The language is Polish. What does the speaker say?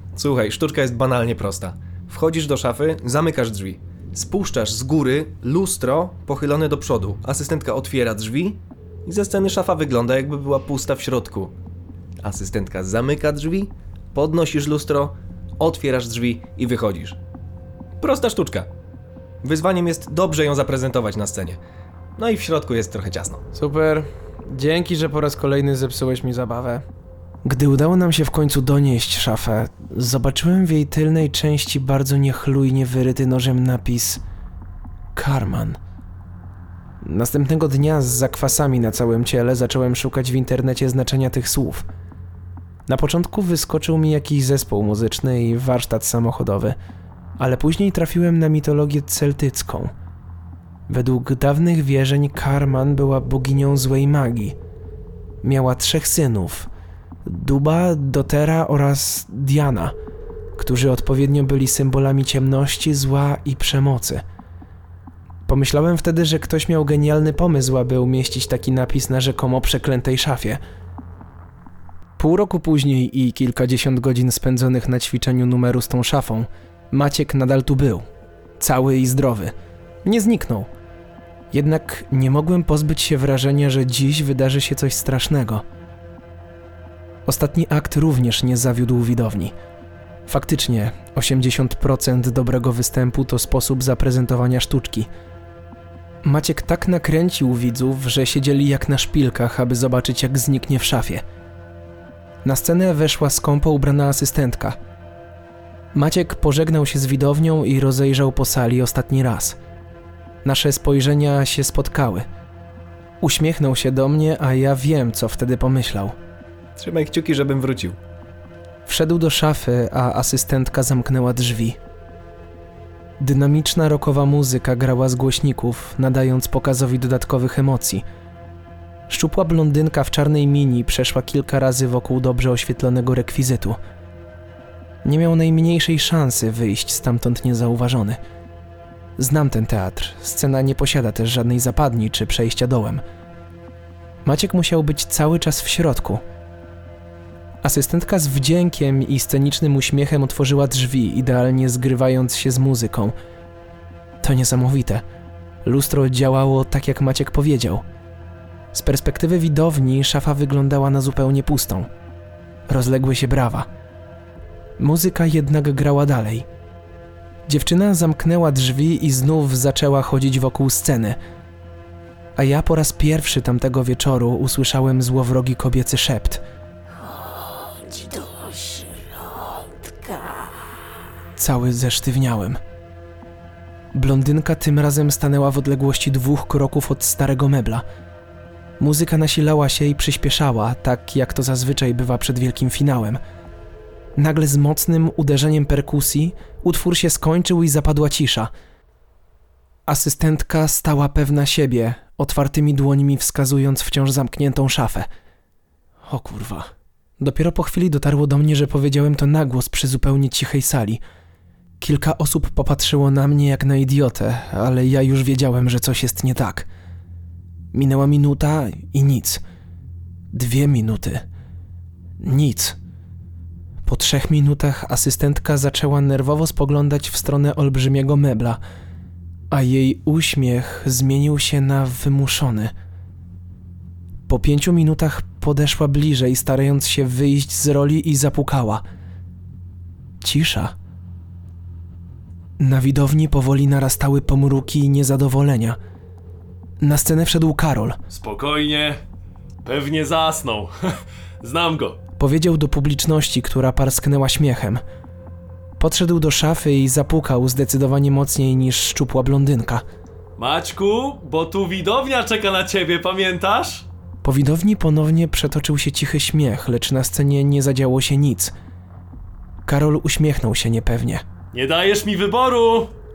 Słuchaj, sztuczka jest banalnie prosta. Wchodzisz do szafy, zamykasz drzwi. Spuszczasz z góry lustro pochylone do przodu. Asystentka otwiera drzwi i ze sceny szafa wygląda jakby była pusta w środku. Asystentka zamyka drzwi, podnosisz lustro, otwierasz drzwi i wychodzisz. Prosta sztuczka. Wyzwaniem jest dobrze ją zaprezentować na scenie. No i w środku jest trochę ciasno. Super. Dzięki, że po raz kolejny zepsułeś mi zabawę. Gdy udało nam się w końcu donieść szafę, zobaczyłem w jej tylnej części bardzo niechlujnie wyryty nożem napis Karman. Następnego dnia z zakwasami na całym ciele zacząłem szukać w internecie znaczenia tych słów. Na początku wyskoczył mi jakiś zespół muzyczny i warsztat samochodowy, ale później trafiłem na mitologię celtycką. Według dawnych wierzeń Karman była boginią złej magii. Miała trzech synów: Duba, Dotera oraz Diana, którzy odpowiednio byli symbolami ciemności, zła i przemocy. Pomyślałem wtedy, że ktoś miał genialny pomysł, aby umieścić taki napis na rzekomo przeklętej szafie. Pół roku później i kilkadziesiąt godzin spędzonych na ćwiczeniu numeru z tą szafą, Maciek nadal tu był. Cały i zdrowy. Nie zniknął. Jednak nie mogłem pozbyć się wrażenia, że dziś wydarzy się coś strasznego. Ostatni akt również nie zawiódł widowni. Faktycznie, 80% dobrego występu to sposób zaprezentowania sztuczki. Maciek tak nakręcił widzów, że siedzieli jak na szpilkach, aby zobaczyć, jak zniknie w szafie. Na scenę weszła skąpo ubrana asystentka. Maciek pożegnał się z widownią i rozejrzał po sali ostatni raz. Nasze spojrzenia się spotkały. Uśmiechnął się do mnie, a ja wiem, co wtedy pomyślał. Trzymaj kciuki, żebym wrócił. Wszedł do szafy, a asystentka zamknęła drzwi. Dynamiczna rokowa muzyka grała z głośników, nadając pokazowi dodatkowych emocji. Szczupła blondynka w czarnej mini przeszła kilka razy wokół dobrze oświetlonego rekwizytu. Nie miał najmniejszej szansy wyjść stamtąd niezauważony. Znam ten teatr, scena nie posiada też żadnej zapadni czy przejścia dołem. Maciek musiał być cały czas w środku – Asystentka z wdziękiem i scenicznym uśmiechem otworzyła drzwi, idealnie zgrywając się z muzyką. To niesamowite. Lustro działało tak, jak Maciek powiedział. Z perspektywy widowni szafa wyglądała na zupełnie pustą. Rozległy się brawa. Muzyka jednak grała dalej. Dziewczyna zamknęła drzwi i znów zaczęła chodzić wokół sceny. A ja po raz pierwszy tamtego wieczoru usłyszałem złowrogi kobiecy szept – Chodź do środka. Cały zesztywniałem. Blondynka tym razem stanęła w odległości dwóch kroków od starego mebla. Muzyka nasilała się i przyspieszała, tak jak to zazwyczaj bywa przed wielkim finałem. Nagle z mocnym uderzeniem perkusji utwór się skończył i zapadła cisza. Asystentka stała pewna siebie, otwartymi dłońmi wskazując wciąż zamkniętą szafę. O kurwa. Dopiero po chwili dotarło do mnie, że powiedziałem to na głos przy zupełnie cichej sali. Kilka osób popatrzyło na mnie jak na idiotę, ale ja już wiedziałem, że coś jest nie tak. Minęła minuta i nic. Dwie minuty. Nic. Po trzech minutach asystentka zaczęła nerwowo spoglądać w stronę olbrzymiego mebla, a jej uśmiech zmienił się na wymuszony. Po pięciu minutach podeszła bliżej, starając się wyjść z roli i zapukała. Cisza. Na widowni powoli narastały pomruki i niezadowolenia. Na scenę wszedł Karol. Spokojnie. Pewnie zasnął. Znam go. Powiedział do publiczności, która parsknęła śmiechem. Podszedł do szafy i zapukał zdecydowanie mocniej niż szczupła blondynka. Maćku, bo tu widownia czeka na ciebie, pamiętasz? Po widowni ponownie przetoczył się cichy śmiech, lecz na scenie nie zadziało się nic. Karol uśmiechnął się niepewnie. Nie dajesz mi wyboru!